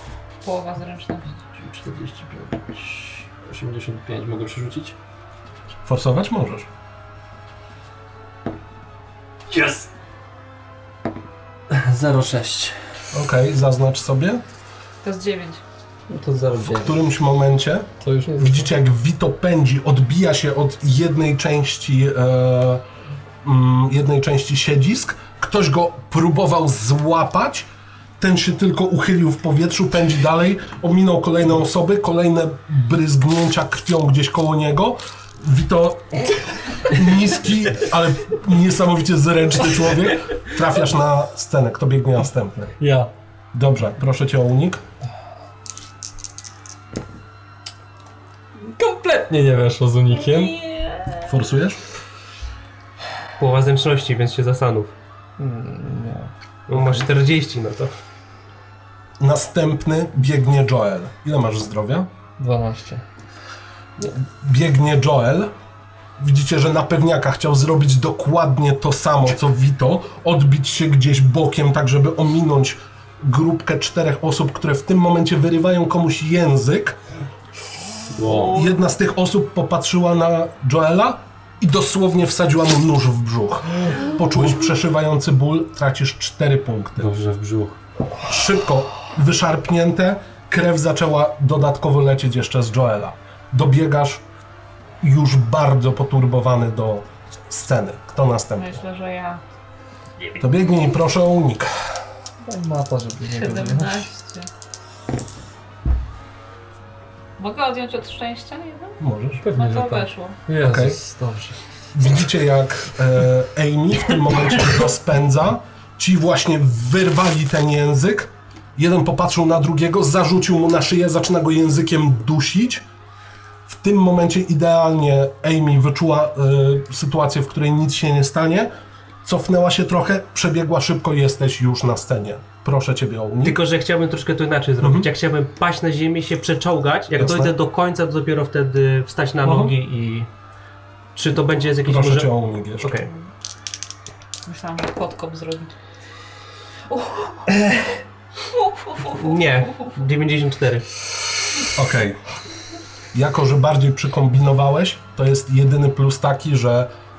Połowa zręczności. 45... 85 mogę przerzucić? Forsować możesz. Yes! 06. Okej, zaznacz sobie. To jest 9. No to zaraz W którymś momencie To już jest. widzicie, jak Vito pędzi, odbija się od jednej części, e, mm, jednej części siedzisk. Ktoś go próbował złapać. Ten się tylko uchylił w powietrzu, pędzi dalej, ominął kolejne osoby, kolejne bryzgnięcia krwią gdzieś koło niego. Vito, niski, ale niesamowicie zręczny człowiek, trafiasz na scenę. Kto biegnie następny? Ja. Dobrze, proszę cię o unik. Kompletnie nie weszło z unikiem. Nie. Forsujesz? Połowa zręczności, więc się zastanów. Mm, nie. No, masz 40, no to. Następny biegnie Joel. Ile masz zdrowia? 12. Biegnie Joel. Widzicie, że na pewniaka chciał zrobić dokładnie to samo co Vito, odbić się gdzieś bokiem, tak żeby ominąć grupkę czterech osób, które w tym momencie wyrywają komuś język. Jedna z tych osób popatrzyła na Joela i dosłownie wsadziła mu nóż w brzuch. Poczułeś przeszywający ból, tracisz cztery punkty. Dobrze w brzuch. szybko wyszarpnięte, krew zaczęła dodatkowo lecieć jeszcze z Joela. Dobiegasz już bardzo poturbowany do sceny. Kto następny? Myślę, że ja. To biegnij, proszę o unik. Daj mata, żeby nie było. 17. Mogę odjąć od szczęścia jeden? Możesz. No tak. to weszło. Jezus, dobrze. Widzicie, jak e, Amy w tym momencie go spędza. Ci właśnie wyrwali ten język. Jeden popatrzył na drugiego, zarzucił mu na szyję, zaczyna go językiem dusić. W tym momencie idealnie Amy wyczuła e, sytuację, w której nic się nie stanie. Cofnęła się trochę, przebiegła szybko, jesteś już na scenie. Proszę ciebie o unik. Tylko, że chciałbym troszkę to inaczej zrobić. Ja chciałbym paść na ziemię, się przeczołgać. Jak Jasne. dojdę do końca, to dopiero wtedy wstać na Mhm. nogi i... Czy to będzie z jakiejś Proszę może... cię o unik jeszcze. Okej. Myślałam, że podkop zrobić. Nie. 94. Okej. Jako, że bardziej przykombinowałeś, to jest jedyny plus taki, że